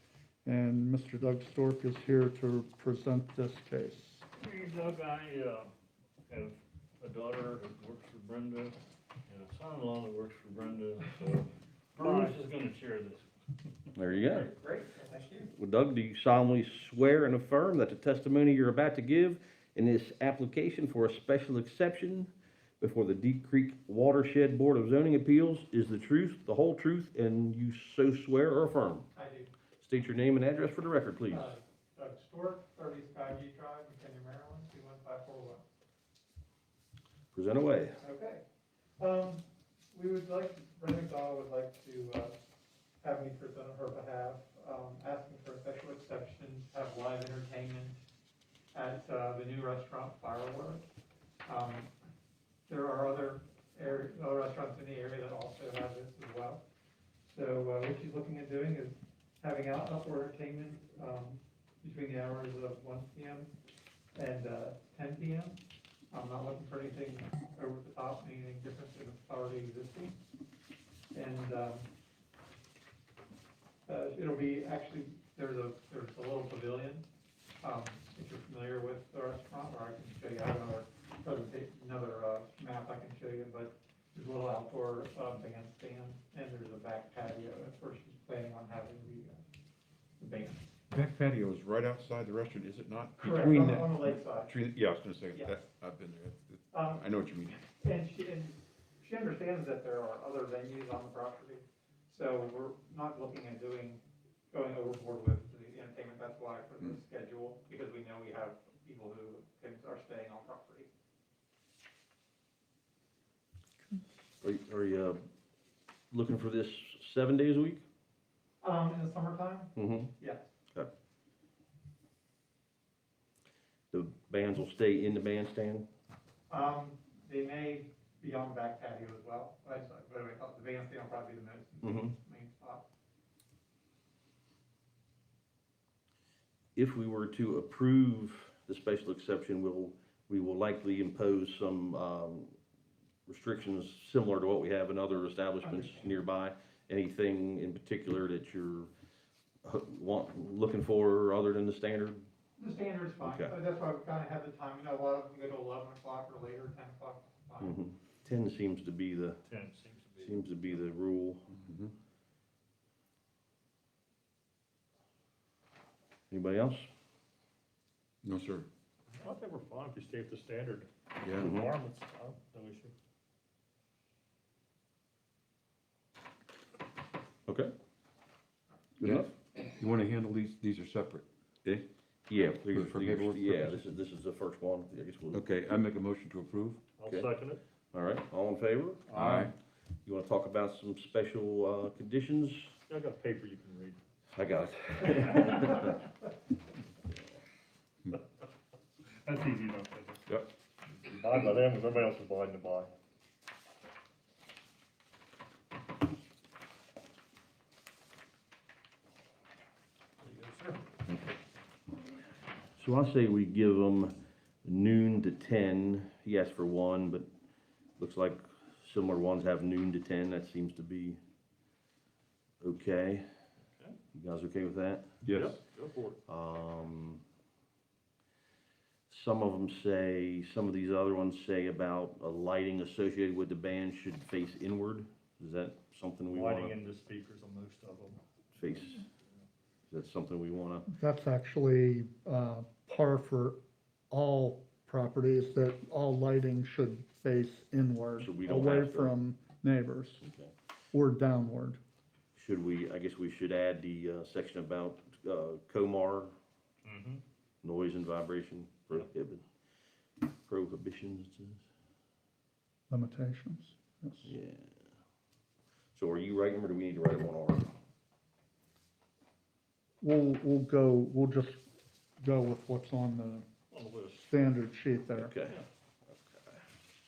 And Mr. Doug Stork is here to present this case. Hey, Doug, I, uh, have a daughter that works for Brenda and a son-in-law that works for Brenda, so Bruce is gonna share this. There you go. Great, thank you. Well, Doug, do you solemnly swear and affirm that the testimony you're about to give in this application for a special exception before the Deep Creek Watershed Board of Zoning Appeals is the truth, the whole truth, and you so swear or affirm? I do. State your name and address for the record, please. Uh, Doug Stewart, thirty Skyview Drive, McKinney, Maryland, two one five four one. Present away. Okay. Um, we would like, Brenda Dahl would like to, uh, have me present on her behalf, um, asking for a special exception to have live entertainment at, uh, the new restaurant Firework. Um, there are other area, other restaurants in the area that also have this as well. So, uh, what she's looking at doing is having out outdoor entertainment, um, between the hours of one P M. and, uh, ten P M. I'm not looking for anything over the top, anything different than what's already existing. And, um, uh, it'll be, actually, there's a, there's a little pavilion, um, if you're familiar with the restaurant, or I can show you, I have another presentation, another, uh, map I can show you, but there's a little outdoor, uh, bandstand, and there's a back patio, that's where she's planning on having the, uh, the band. That patio is right outside the restaurant, is it not? Correct, on, Between that- on the lakeside. Between, yeah, I was gonna say, Yeah. that, I've been there, It's- it's- Um, I know what you mean. And she, and she understands that there are other venues on the property, so we're not looking at doing, going overboard with the entertainment, that's why for the schedule, because we know we have people who can- are staying on property. Are you, are you, uh, looking for this seven days a week? Um, in the summertime, Mm-hmm. yes, The bands will stay in the bandstand? um, they may be on the back patio as well, that's, but I thought the bandstand will probably be the most Mm-hmm. main spot. if we were to approve the special exception, we'll, we will likely impose some, um, restrictions similar to what we have in other establishments Understand. nearby. Anything in particular that you're ho- want, looking for other than the standard? The standard's fine, Okay. but that's why we kinda have the time, you know, a lot of them go to eleven o'clock or later, ten o'clock, fine. Mhm. Ten seems to be the, Ten seems to be. seems to be the rule. Mm-hmm. Anybody else? No, sir. Mm-hmm. I think we're fine if you stay at the standard Yeah, Mhm. requirements, I don't- no issue. Okay. Good Yeah. enough? you wanna handle these, these are separate. Yeah, please, For paperwork yeah, this purposes? is, this is the first one, I guess we'll. Okay, I make a motion to approve? I'll Okay. second it. All right, all in favor? Aye. You wanna talk about some special, uh, conditions? I got paper you can read. I got it. That's easy enough. isn't it? Yep. Buy by them, 'cause everybody else is blind to buy. So I say we give them noon to ten, he asked for one, but looks like similar ones have noon to ten, that seems to be okay. Okay. You guys okay with that? Yes. Yep, Go for it. Um, some of them say, some of these other ones say about a lighting associated with the band should face inward. Is that something we Lighting wanna in the speakers on most of them. face? Is that something we wanna, That's actually uh, par for all properties, that all lighting should face inward, So we don't away have to- from neighbors, or downward. should we, I guess we should add the, uh, section about, uh, Comar, Mm-hmm. noise and vibration prohibit, prohibitions, limitations. Yes. yeah. So are you writing, them, or do we need to write them on our? We'll, we'll go, we'll just go with what's on the On the list. standard sheet there. Okay. Okay.